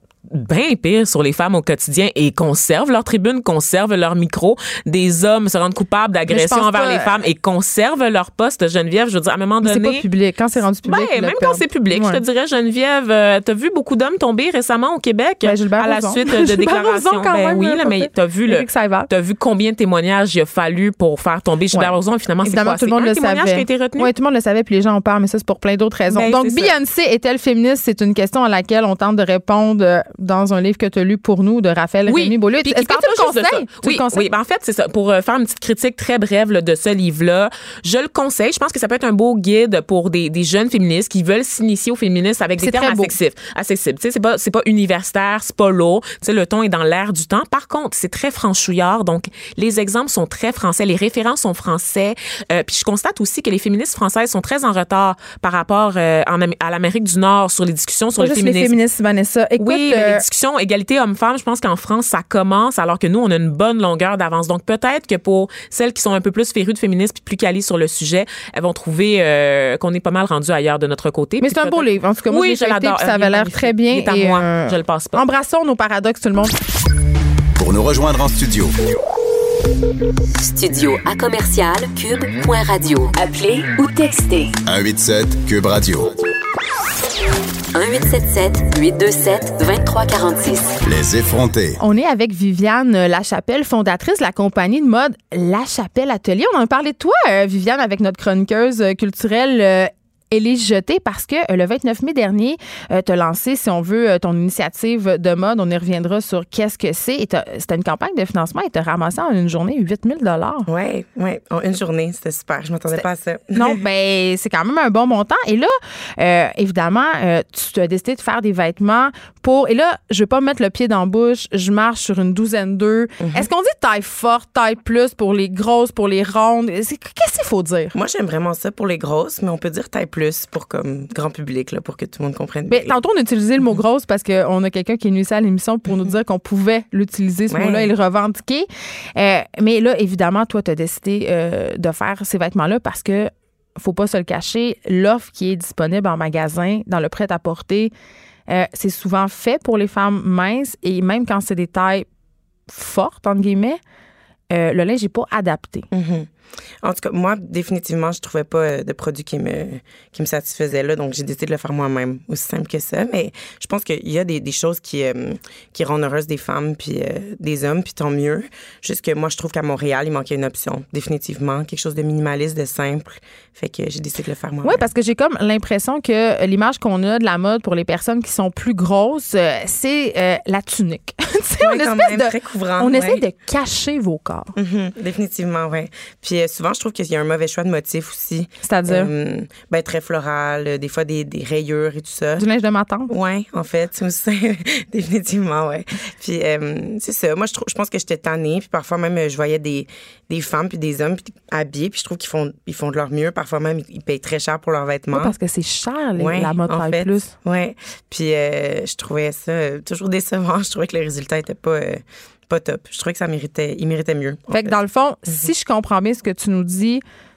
bien pires sur les femmes au quotidien et conservent leur tribune, conservent leur micro. Des hommes se rendent coupables d'agression Mais je pense envers pas- les femmes et conservent leur poste. Geneviève, je veux dire, à un moment Mais c'est donné... pas public. Quand c'est rendu public, Ben, même quand c'est public, je te dirais, Geneviève, euh, t'as vu beaucoup d'hommes tomber récemment au Québec Ben, à la suite de déclarations. Quand ben même, oui, là, mais t'as vu le, t'as vu combien de témoignages il a fallu pour faire tomber Gilbert Ouais. Rozon. Finalement, c'est quoi? tout le monde un le témoignage savait. qui a été retenu? Oui, tout le monde le savait, puis les gens en parlent, mais ça, c'est pour plein d'autres raisons. Ben, Donc. Beyoncé est-elle féministe? C'est une question à laquelle on tente de répondre euh, dans un livre que tu as lu pour nous de Raphaël Rémy Beaulieu. Est-ce que tu le conseilles? Tu Oui, le conseilles? oui. Ben, en fait, c'est ça. Pour euh, faire une petite critique très brève là, de ce livre-là, je le conseille. Je pense que ça peut être un beau guide pour des, des jeunes féministes qui veulent s'initier au féminisme avec des termes accessibles. accessibles. C'est pas, c'est pas universitaire, c'est pas lourd. Tu sais, le ton est dans l'air du temps. Par contre, c'est très franchouillard. Donc, les exemples sont très français. Les références sont français. Euh, puis je constate aussi que les féministes françaises sont très en retard par rapport euh, en à l'Amérique du Nord sur les discussions sur Pas le juste les féminisme. féministes, Vanessa. Écoute, Oui, euh, les discussions égalité homme-femme, je pense qu'en France, ça commence, alors que nous, on a une bonne longueur d'avance. Donc, peut-être que pour celles qui sont un peu plus férues de féminisme puis plus calées sur le sujet, elles vont trouver euh, qu'on est pas mal rendu ailleurs de notre côté. mais c'est un beau livre. En tout cas, moi, Oui, je l'adore. ça avait l'air très bien. Il est à et, moi. euh, Je le passe pas. Embrassons nos paradoxes, tout le monde. Pour nous rejoindre en studio, Studio à commercial cube.radio. Appelez ou textez. 187 Cube Radio. 1877 827 2346. Les effrontés. On est avec Viviane euh, Lachapelle, fondatrice de la compagnie de mode La Chapelle Atelier. On en a parlé de toi, euh, Viviane, avec notre chroniqueuse euh, culturelle euh, Élise Jeté, parce que euh, le 29 mai dernier, tu as lancé, si on veut, euh, ton initiative de mode. On y reviendra sur qu'est-ce que c'est. C'était une campagne de financement et tu as ramassé en une journée 8000 Ouais, ouais. En une journée, c'était super. Je m'attendais pas à ça. Non, ben c'est quand même un bon montant. Et là, euh, évidemment, euh, tu as décidé de faire des vêtements pour. Et là, je veux pas me mettre le pied dans la bouche. Je marche sur une douzaine d'œufs. Mhm. Est-ce qu'on dit taille forte, taille plus pour les grosses, pour les rondes? Qu'est-ce qu'il faut dire? Moi, j'aime vraiment ça pour les grosses, mais on peut dire taille plus pour comme grand public, là, pour que tout le monde comprenne. Mais tantôt, on a utilisé le mot grosse parce qu'on a quelqu'un qui est venu ici à l'émission pour nous dire qu'on pouvait l'utiliser, ce Ouais. mot-là, et le revendiquer. Euh, mais là, évidemment, toi, tu as décidé euh, de faire ces vêtements-là parce que, faut pas se le cacher, l'offre qui est disponible en magasin, dans le prêt-à-porter, euh, c'est souvent fait pour les femmes minces et même quand c'est des tailles fortes, entre guillemets, euh, le linge n'est pas adapté. Mhm. En tout cas, moi, définitivement, je trouvais pas euh, de produit qui me, qui me satisfaisait là, donc j'ai décidé de le faire moi-même, aussi simple que ça. Mais je pense qu'il y a des, des choses qui, euh, qui rendent heureuses des femmes puis euh, des hommes, puis tant mieux. Juste que moi, je trouve qu'à Montréal, il manquait une option, définitivement, quelque chose de minimaliste, de simple. Fait que j'ai décidé de le faire moi-même. Oui, parce que j'ai comme l'impression que l'image qu'on a de la mode pour les personnes qui sont plus grosses, c'est euh, la tunique. Tu sais, Ouais, on quand espèce même, de- très couvrant, on ouais. essaie de cacher vos corps. Mhm, définitivement, oui. Puis euh, souvent, je trouve qu'il y a un mauvais choix de motifs aussi. C'est-à-dire? Euh, ben, très floral, euh, des fois des, des rayures et tout ça. du linge de ma tante? Ouais, en fait, aussi, définitivement, ouais. Puis c'est ça. Moi, je trouve, je pense que j'étais tannée. Puis parfois même, je voyais des, des femmes puis des hommes puis habillés. Puis je trouve qu'ils font, ils font de leur mieux. Parfois même, ils payent très cher pour leurs vêtements. Ouais, parce que c'est cher, les- Ouais, la mode en fait. plus. Ouais. Puis je trouvais ça toujours décevant. Je trouvais que le résultat était pas pas top. Je trouvais que ça méritait, il méritait mieux. Fait que dans le fond, si je comprends bien ce que tu nous dis,